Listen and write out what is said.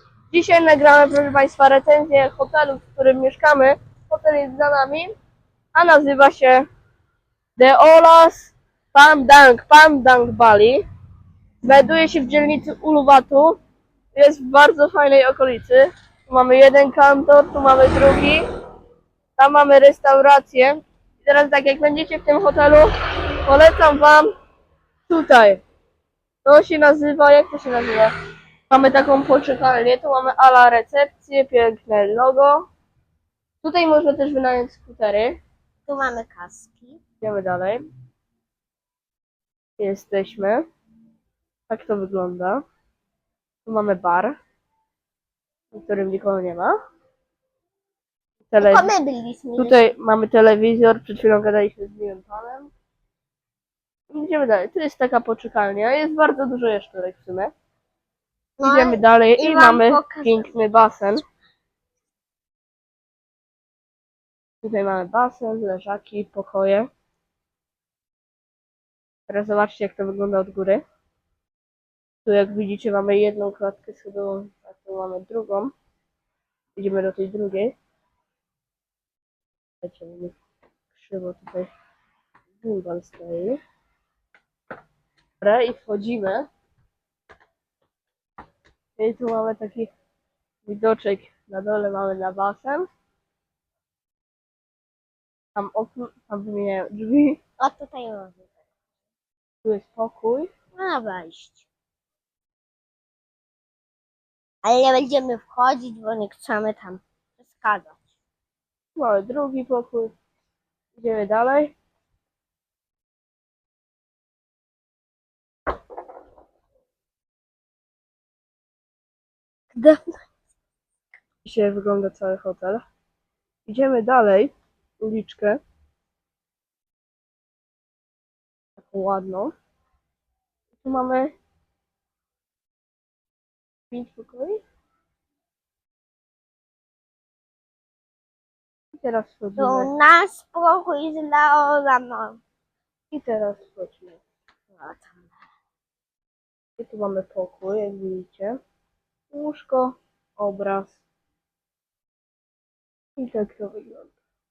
Dzisiaj nagramy, proszę Państwa, recenzję hotelu, w którym mieszkamy. Hotel jest za nami, a nazywa się The Olas Pamdang, Pamdang Bali. Znajduje się w dzielnicy Uluwatu. Jest w bardzo fajnej okolicy. Tu mamy jeden kantor, tu mamy drugi. Tam mamy restaurację. I teraz tak, jak będziecie w tym hotelu, polecam Wam tutaj. To się nazywa, jak to się nazywa? Mamy taką poczekalnię, tu mamy ala recepcję, piękne logo. Tutaj można też wynająć skutery. Tu mamy kaski. Idziemy dalej. Jesteśmy. Tak to wygląda. Tu mamy bar, w którym nikogo nie ma. Tele... To my byliśmy. Tutaj mamy telewizor, przed chwilą gadaliśmy z miłym panem. Idziemy dalej. Tu jest taka poczekalnia, jest bardzo dużo jaszczurek w sumie. No, Idziemy dalej i, i mamy pokażę. piękny basen. Tutaj mamy basen, leżaki, pokoje. Teraz zobaczcie jak to wygląda od góry. Tu jak widzicie mamy jedną klatkę schodową, a tu mamy drugą. Idziemy do tej drugiej. Słuchajcie, krzywo tutaj gimbal stoi. Dobra, i wchodzimy. I tu mamy taki widoczek. Na dole mamy na basen. Tam okno, tam wymieniają drzwi. O, tutaj mamy. Tu jest pokój. Ma wejść. Ale nie będziemy wchodzić, bo nie chcemy tam przeszkadzać. Tu mamy drugi pokój. Idziemy dalej. Dzisiaj wygląda cały hotel. Idziemy dalej. Uliczkę. Taką ładną. Tu mamy pięć pokoi. I teraz wchodzimy. Tu nasz pokój z Leoną. I teraz wchodzimy. O, tam. I tu mamy pokój, jak widzicie. Łóżko, obraz. I tak to wygląda.